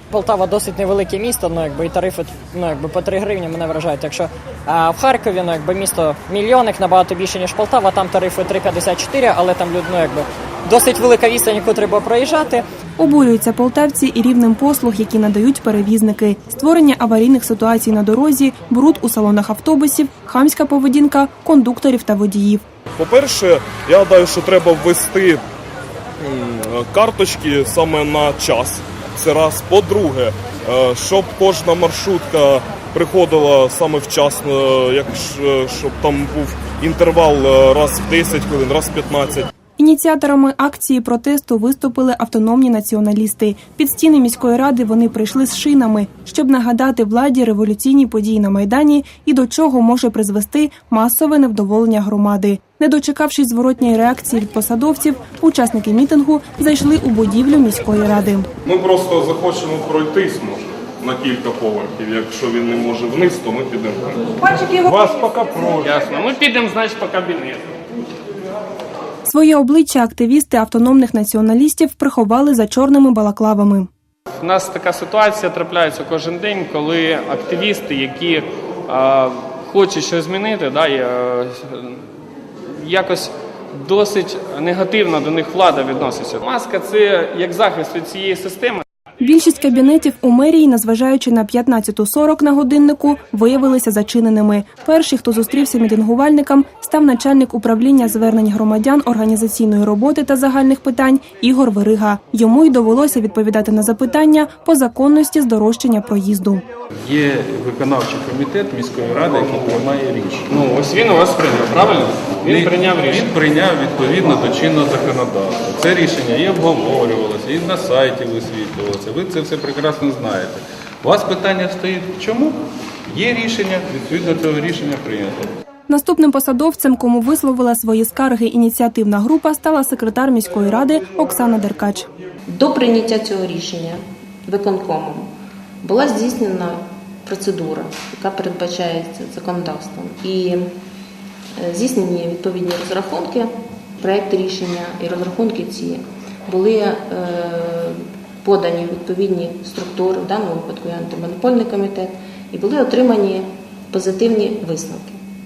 Полтава досить невелике місто, ну якби і тарифи ну якби по 3 гривні мене вражають. Якщо а, в Харкові ну якби місто мільйонник набагато більше ніж Полтава, там тарифи 3,54, але там люд- ну, якби досить велика відстань, яку треба проїжджати. Обурюються полтавці і рівнем послуг, які надають перевізники, створення аварійних ситуацій на дорозі, бруд у салонах автобусів, хамська поведінка кондукторів та водіїв. По-перше, я гадаю, що треба ввести карточки саме на час. Це раз. По-друге, е, щоб кожна маршрутка приходила саме вчасно, як щоб там був інтервал е, раз в 10 хвилин, раз в 15. Ініціаторами акції протесту виступили автономні націоналісти. Під стіни міської ради вони прийшли з шинами, щоб нагадати владі революційні події на майдані і до чого може призвести масове невдоволення громади. Не дочекавшись зворотньої реакції від посадовців, учасники мітингу зайшли у будівлю міської ради. Ми просто захочемо пройтись, може, на кілька поверхів. Якщо він не може вниз, то ми підемо. Вас поки просять. Ясно. Ми підемо, значить, по кабінету. Своє обличчя активісти автономних націоналістів приховали за чорними балаклавами. У нас така ситуація трапляється кожен день, коли активісти, які е, хочуть щось змінити, да, е, якось досить негативно до них влада відноситься. Маска це як захист від цієї системи. Більшість кабінетів у мерії, незважаючи на 15.40 на годиннику, виявилися зачиненими. Перший, хто зустрівся мітингувальникам, став начальник управління звернень громадян організаційної роботи та загальних питань Ігор Верига. Йому й довелося відповідати на запитання по законності здорожчання проїзду. Є виконавчий комітет міської ради, який приймає рішення. Ну ось він у вас прийняв, правильно? Він прийняв рішення. Він прийняв відповідно до чинного законодавства. Це рішення і обговорювалося, і на сайті висвітлювалося. Ви це все прекрасно знаєте. У вас питання стоїть чому? Є рішення, відповідно цього рішення прийнято. Наступним посадовцем, кому висловила свої скарги ініціативна група, стала секретар міської ради Оксана Деркач. До прийняття цього рішення виконкомом була здійснена процедура, яка передбачається законодавством, і е, здійснені відповідні розрахунки, проекти рішення і розрахунки ці були е, подані відповідні структури, в даному випадку антимонопольний комітет, і були отримані позитивні висновки.